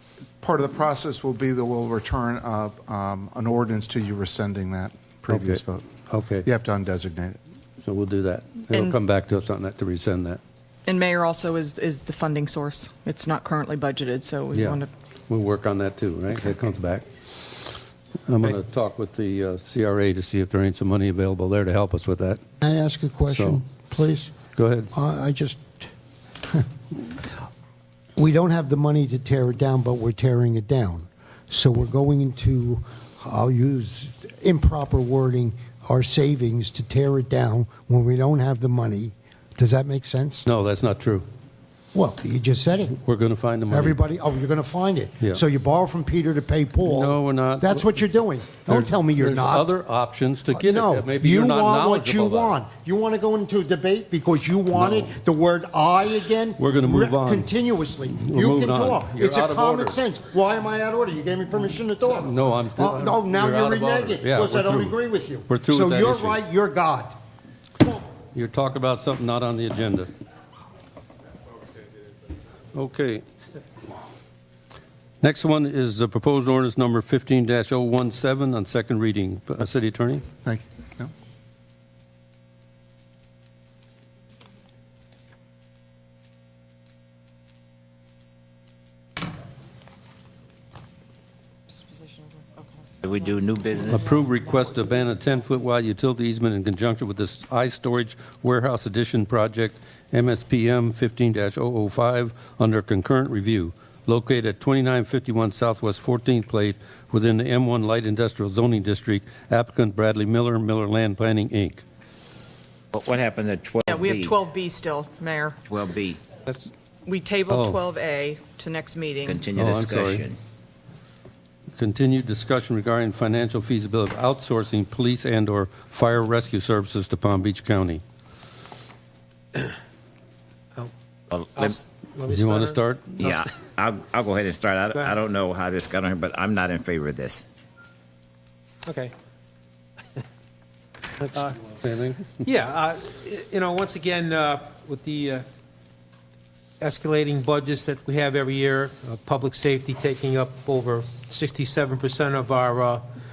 Part of the process will be that we'll return uh, um, an ordinance to you rescinding that previous Okay. vote. Okay, You have to undesignate it. so we'll do that. It'll And- come back to us on that, to resend that. And mayor also is, is the funding source. It's not currently budgeted, so we Yeah, want to, we'll work on that too, right? That comes back. I'm going to talk with the uh, CRA to see if there ain't some money available there to help us with that. Can I ask a question, please? Go ahead. I I just, we don't have the money to tear it down, but we're tearing it down. So we're going into, I'll use improper wording, our savings to tear it down when we don't have the money. Does that make sense? No, that's not true. Well, you just said it. We're going to find the money. Everybody, oh, you're going to find it. Yeah. So you borrow from Peter to pay Paul. No, we're not. That's what you're doing. Don't There's- tell me you're there's not. other options to get it. Uh, no, that Maybe you you're not want what you knowledgeable about. want. You want to go into a debate because you wanted No. the word "I" again. We're gonna move re- on. continuously. We're you moving can on. talk. You're it's out a of common order. sense. Why am I out of order? You gave me permission to talk. No, I'm- Oh, no, now you're you're, out of order. reneging Yeah, because we're I don't through. agree with you. We're through So with that you're issue. right. You're God. You're talking about something not on the agenda. Okay. Next one is the proposed ordinance number 15-017 on second reading. Uh, City Attorney? Thank you. No? We do new business. Approve request to ban a 10-foot wide utility easement in conjunction with this I-Storage Warehouse Addition Project, MSPM 15-005, under concurrent review, located at 2951 Southwest 14th Place within the M1 Light Industrial Zoning District, applicant Bradley Miller, Miller Land Planning, Inc. What what happened to 12B? yeah, we have 12B still, mayor. 12B, That's- We Oh. tabled 12A to next meeting. continue Oh, I'm sorry. discussion. Continued discussion regarding financial feasibility of outsourcing police and/or fire rescue services to Palm Beach County. Well, I'll let- s- let Do me you want to start? Yeah, I'll, I'll go ahead and start. I, don't- I don't know how this got on here, but I'm not in favor of this. Okay. Uh, Same thing? Yeah, uh, y- you know, once again, uh, with the uh, escalating budgets that we have every year, uh, public safety taking up over 67% of our uh,